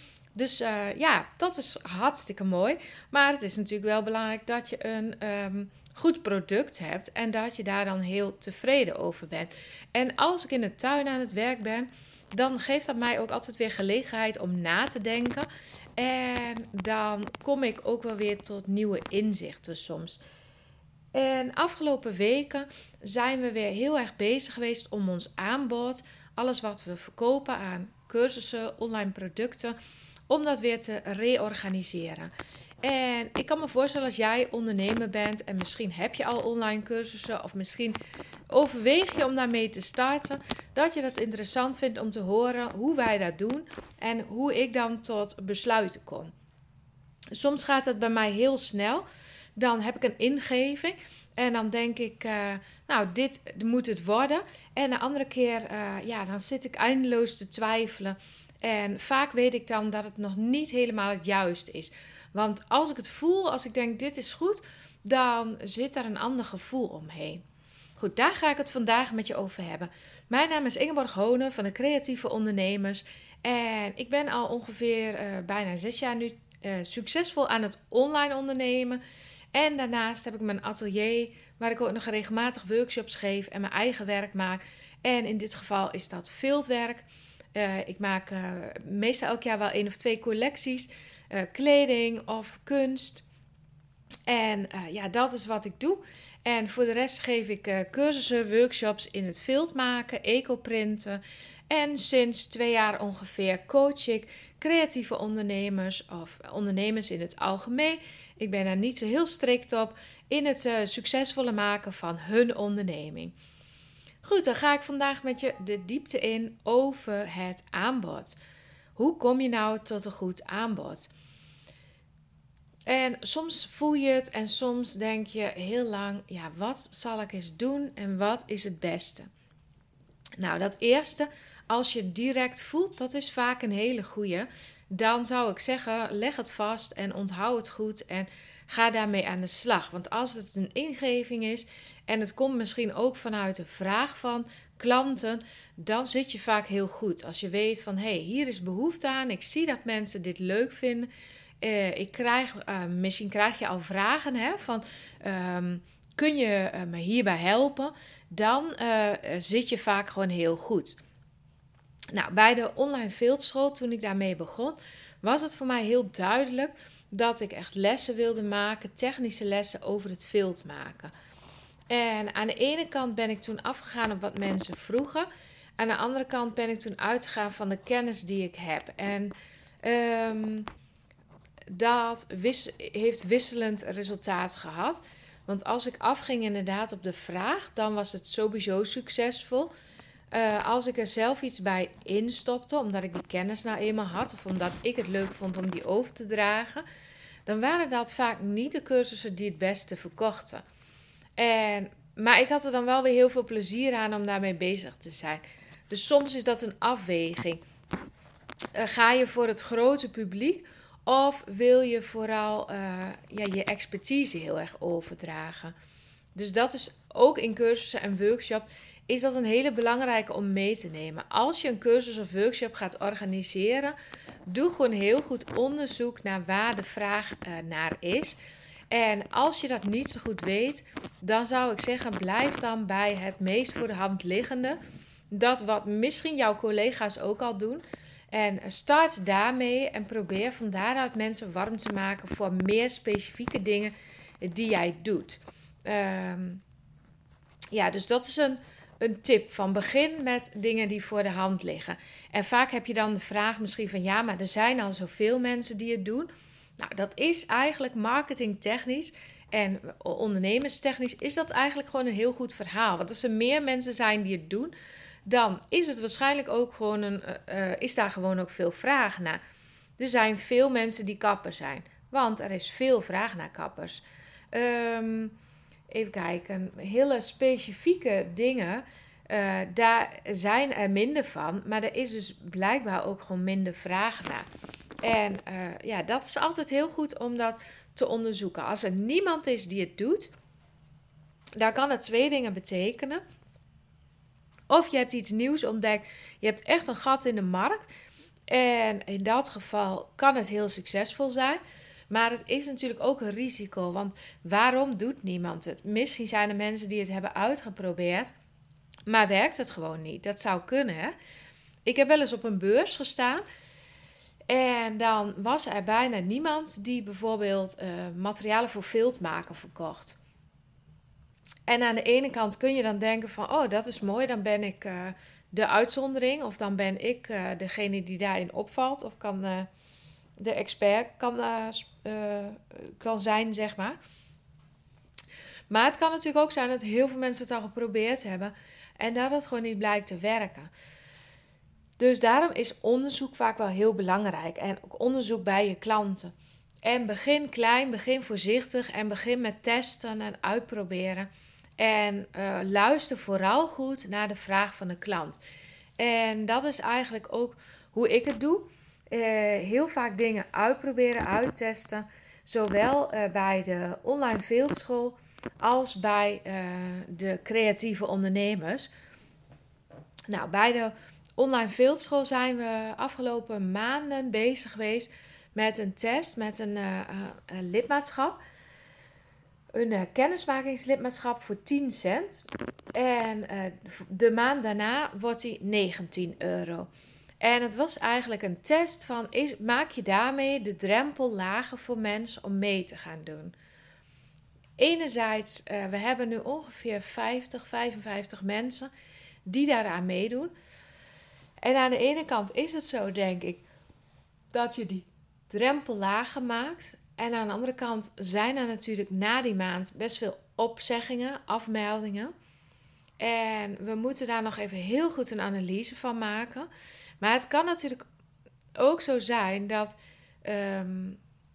Dus uh, ja, dat is hartstikke mooi. Maar het is natuurlijk wel belangrijk dat je een um, goed product hebt en dat je daar dan heel tevreden over bent. En als ik in de tuin aan het werk ben, dan geeft dat mij ook altijd weer gelegenheid om na te denken. En dan kom ik ook wel weer tot nieuwe inzichten soms. En afgelopen weken zijn we weer heel erg bezig geweest om ons aanbod, alles wat we verkopen aan cursussen, online producten, om dat weer te reorganiseren. En ik kan me voorstellen als jij ondernemer bent en misschien heb je al online cursussen of misschien overweeg je om daarmee te starten, dat je dat interessant vindt om te horen hoe wij dat doen en hoe ik dan tot besluiten kom. Soms gaat het bij mij heel snel. Dan heb ik een ingeving en dan denk ik, uh, nou, dit moet het worden. En de andere keer, uh, ja, dan zit ik eindeloos te twijfelen. En vaak weet ik dan dat het nog niet helemaal het juiste is. Want als ik het voel, als ik denk dit is goed, dan zit er een ander gevoel omheen. Goed, daar ga ik het vandaag met je over hebben. Mijn naam is Ingeborg Honen van de Creatieve Ondernemers. En ik ben al ongeveer uh, bijna zes jaar nu uh, succesvol aan het online ondernemen. En daarnaast heb ik mijn atelier, waar ik ook nog regelmatig workshops geef en mijn eigen werk maak. En in dit geval is dat veldwerk. Uh, ik maak uh, meestal elk jaar wel één of twee collecties. Uh, kleding of kunst. En ja, dat is wat ik doe. En voor de rest geef ik cursussen, workshops in het veld maken, ecoprinten. En sinds twee jaar ongeveer coach ik creatieve ondernemers of ondernemers in het algemeen. Ik ben daar niet zo heel strikt op in het succesvolle maken van hun onderneming. Goed, dan ga ik vandaag met je de diepte in over het aanbod. Hoe kom je nou tot een goed aanbod? En soms voel je het en soms denk je heel lang: ja, wat zal ik eens doen en wat is het beste? Nou, dat eerste, als je direct voelt, dat is vaak een hele goede. Dan zou ik zeggen: leg het vast en onthoud het goed en ga daarmee aan de slag. Want als het een ingeving is en het komt misschien ook vanuit een vraag van klanten, dan zit je vaak heel goed. Als je weet van hé, hey, hier is behoefte aan, ik zie dat mensen dit leuk vinden. Uh, ik krijg, uh, misschien krijg je al vragen hè, van um, kun je uh, me hierbij helpen? Dan zit je vaak gewoon heel goed. Nou, bij de online fieldschool, toen ik daarmee begon, was het voor mij heel duidelijk dat ik echt lessen wilde maken, technische lessen over het veld maken. En aan de ene kant ben ik toen afgegaan op wat mensen vroegen. Aan de andere kant ben ik toen uitgegaan van de kennis die ik heb. En um, dat heeft wisselend resultaat gehad. Want als ik afging inderdaad op de vraag, dan was het sowieso succesvol. Uh, als ik er zelf iets bij instopte, omdat ik die kennis nou eenmaal had, of omdat ik het leuk vond om die over te dragen, dan waren dat vaak niet de cursussen die het beste verkochten. En, maar ik had er dan wel weer heel veel plezier aan om daarmee bezig te zijn. Dus soms is dat een afweging. Uh, ga je voor het grote publiek of wil je vooral uh, ja, je expertise heel erg overdragen? Dus dat is ook in cursussen en workshops is dat een hele belangrijke om mee te nemen. Als je een cursus of workshop gaat organiseren, doe gewoon heel goed onderzoek naar waar de vraag uh, naar is. En als je dat niet zo goed weet, dan zou ik zeggen: blijf dan bij het meest voor de hand liggende. Dat wat misschien jouw collega's ook al doen. En start daarmee en probeer van daaruit mensen warm te maken voor meer specifieke dingen die jij doet. Um, ja, dus dat is een, een tip van begin met dingen die voor de hand liggen. En vaak heb je dan de vraag misschien van ja, maar er zijn al zoveel mensen die het doen. Nou, dat is eigenlijk marketingtechnisch en ondernemerstechnisch is dat eigenlijk gewoon een heel goed verhaal. Want als er meer mensen zijn die het doen, dan is het waarschijnlijk ook gewoon een, uh, is daar gewoon ook veel vraag naar. Er zijn veel mensen die kapper zijn, want er is veel vraag naar kappers. Ehm, even kijken, hele specifieke dingen, uh, daar zijn er minder van, maar er is dus blijkbaar ook gewoon minder vraag naar. En uh, ja, dat is altijd heel goed om dat te onderzoeken. Als er niemand is die het doet, dan kan het twee dingen betekenen. Of je hebt iets nieuws ontdekt, je hebt echt een gat in de markt. En in dat geval kan het heel succesvol zijn. Maar het is natuurlijk ook een risico. Want waarom doet niemand het? Misschien zijn er mensen die het hebben uitgeprobeerd, maar werkt het gewoon niet. Dat zou kunnen. Ik heb wel eens op een beurs gestaan. En dan was er bijna niemand die bijvoorbeeld uh, materialen voor filtmaken verkocht. En aan de ene kant kun je dan denken van, oh, dat is mooi, dan ben ik uh, de uitzondering of dan ben ik uh, degene die daarin opvalt of kan de expert kan, kan zijn, zeg maar. Maar het kan natuurlijk ook zijn dat heel veel mensen het al geprobeerd hebben en dat het gewoon niet blijkt te werken. Dus daarom is onderzoek vaak wel heel belangrijk en ook onderzoek bij je klanten. En begin klein, begin voorzichtig en begin met testen en uitproberen. En uh, luister vooral goed naar de vraag van de klant. En dat is eigenlijk ook hoe ik het doe. Uh, heel vaak dingen uitproberen, uittesten. Zowel uh, bij de online fieldschool als bij de creatieve ondernemers. Nou, bij de online fieldschool zijn we afgelopen maanden bezig geweest met een test, met een, lidmaatschap een kennismakingslidmaatschap voor 10 cent. En de maand daarna wordt die 19 euro. En het was eigenlijk een test van: is, maak je daarmee de drempel lager voor mensen om mee te gaan doen? Enerzijds, uh, we hebben nu ongeveer 50, 55 mensen die daaraan meedoen. En aan de ene kant is het zo, denk ik, dat je die drempel lager maakt. En aan de andere kant zijn er natuurlijk na die maand best veel opzeggingen, afmeldingen. En we moeten daar nog even heel goed een analyse van maken. Maar het kan natuurlijk ook zo zijn dat. Um,